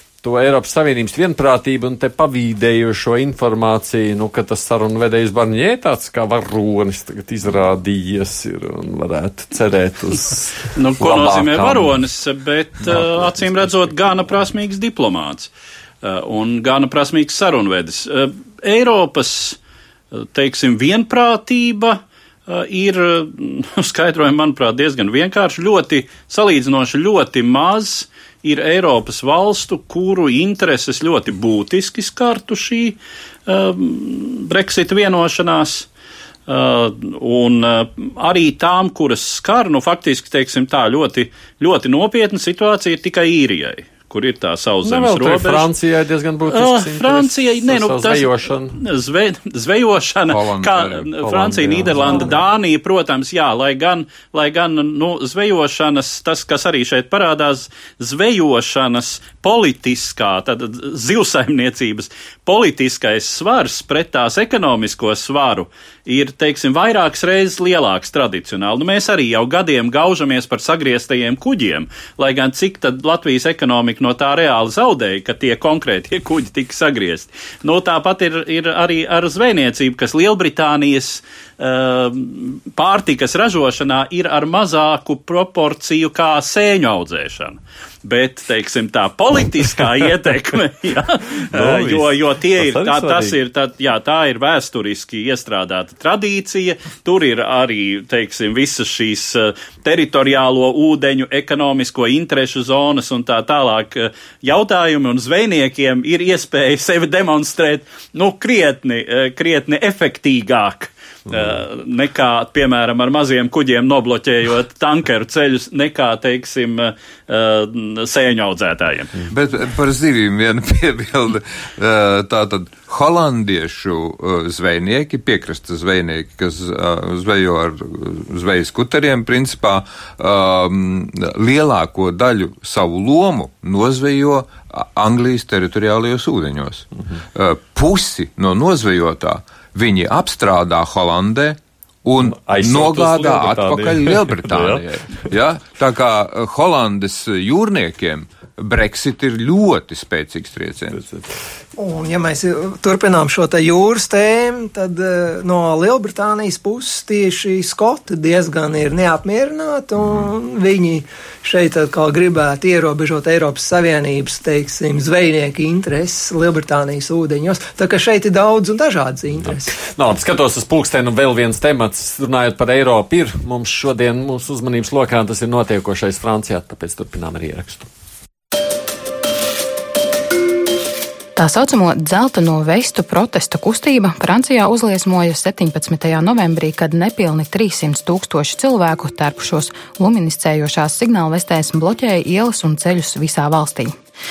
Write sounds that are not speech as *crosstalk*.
to Eiropas Savienības vienprātību un te pavīdējošo informāciju, nu, ka tas sarunu vedējs Barņē tāds kā varonis tagad izrādījies ir un varētu cerēt uz. *laughs* nu, ko labākām. nozīmē varonis, bet *laughs* uh, acīm redzot, gana prasmīgs diplomāts uh, un gana prasmīgs sarunvedis. Uh, Eiropas teiksim, vienprātība ir *laughs* nu, skaidrojama, manuprāt, diezgan vienkārši. Ļoti salīdzinoši ļoti maz ir Eiropas valstu, kuru intereses ļoti būtiski skartu šī um, Brexit vienošanās. Uh, un uh, arī tām, kuras skar, nu, faktiski, teiksim tā, ļoti, ļoti nopietna situācija ir tikai īrijai kur ir tā sauszemes nu, robeža. Francijai diezgan būtiski. Uh, Francijai, nē, nu, tas zvejošana. Zve, zvejošana, Holanda, kā Holanda, Francija, jā, Nīderlanda, jā. Dānija, protams, jā, lai gan, lai gan, nu, zvejošanas, tas, kas arī šeit parādās, zvejošanas politiskā, tad zivsaimniecības politiskais svars pret tās ekonomisko svaru ir, teiksim, vairākas reizes lielāks tradicionāli. Nu, mēs arī jau gadiem gaužamies par sagrieztajiem kuģiem, lai gan cik tad Latvijas ekonomika no tā reāli zaudēja, ka tie konkrētie *laughs* kuģi tika sagriezti. Nu, tāpat ir, ir arī ar zvejniecību, kas Lielbritānijas uh, pārtikas ražošanā ir ar mazāku proporciju kā sēņu audzēšana bet, teiksim, tā politiskā *laughs* ietekme, jā, no, jo, jo tie ir, tā, tas ir, tā, jā, tā ir vēsturiski iestrādāta tradīcija, tur ir arī, teiksim, visas šīs teritoriālo ūdeņu, ekonomisko interešu zonas un tā tālāk jautājumi, un zvejniekiem ir iespēja sevi demonstrēt, nu, krietni, krietni efektīgāk Uh, nekā, piemēram, ar maziem kuģiem nobloķējot tankeru ceļus, nekā, teiksim, uh, sēņu audzētājiem. Bet par zivīm viena *laughs* piebilde. Uh, tātad holandiešu zvejnieki, piekrasta zvejnieki, kas zvejo ar zvejas kuteriem, principā um, lielāko daļu savu lomu nozvejo Anglijas teritoriālajos ūdeņos. Mhm. Pusi no nozvejotā viņi apstrādā Holandē un nogādā atpakaļ *laughs* Lielbritānijai. ja? Tā kā eh, Holandes jūrniekiem Brexit ir ļoti spēcīgs trieciens. Un, ja mēs turpinām šo jūras tēmu, tad uh, no Lielbritānijas puses tieši Skoti diezgan ir neapmierināti, un mm. viņi šeit atkal gribētu ierobežot Eiropas Savienības, teiksim, zvejnieku intereses Lielbritānijas ūdeņos. Tā ka šeit ir daudz un dažādas intereses. No, skatos uz pulksteni, un vēl viens temats, runājot par Eiropu, ir mums šodien mūsu uzmanības lokā, tas ir notiekošais Francijā, tāpēc turpinām ar ierakstu. Tā saucamo dzelteno vestu protesta kustība Francijā uzliesmoja 17. novembrī, kad nepilni 300 tūkstoši cilvēku tērpušos luminiscējošās signālvestēs bloķēja ielas un ceļus visā valstī.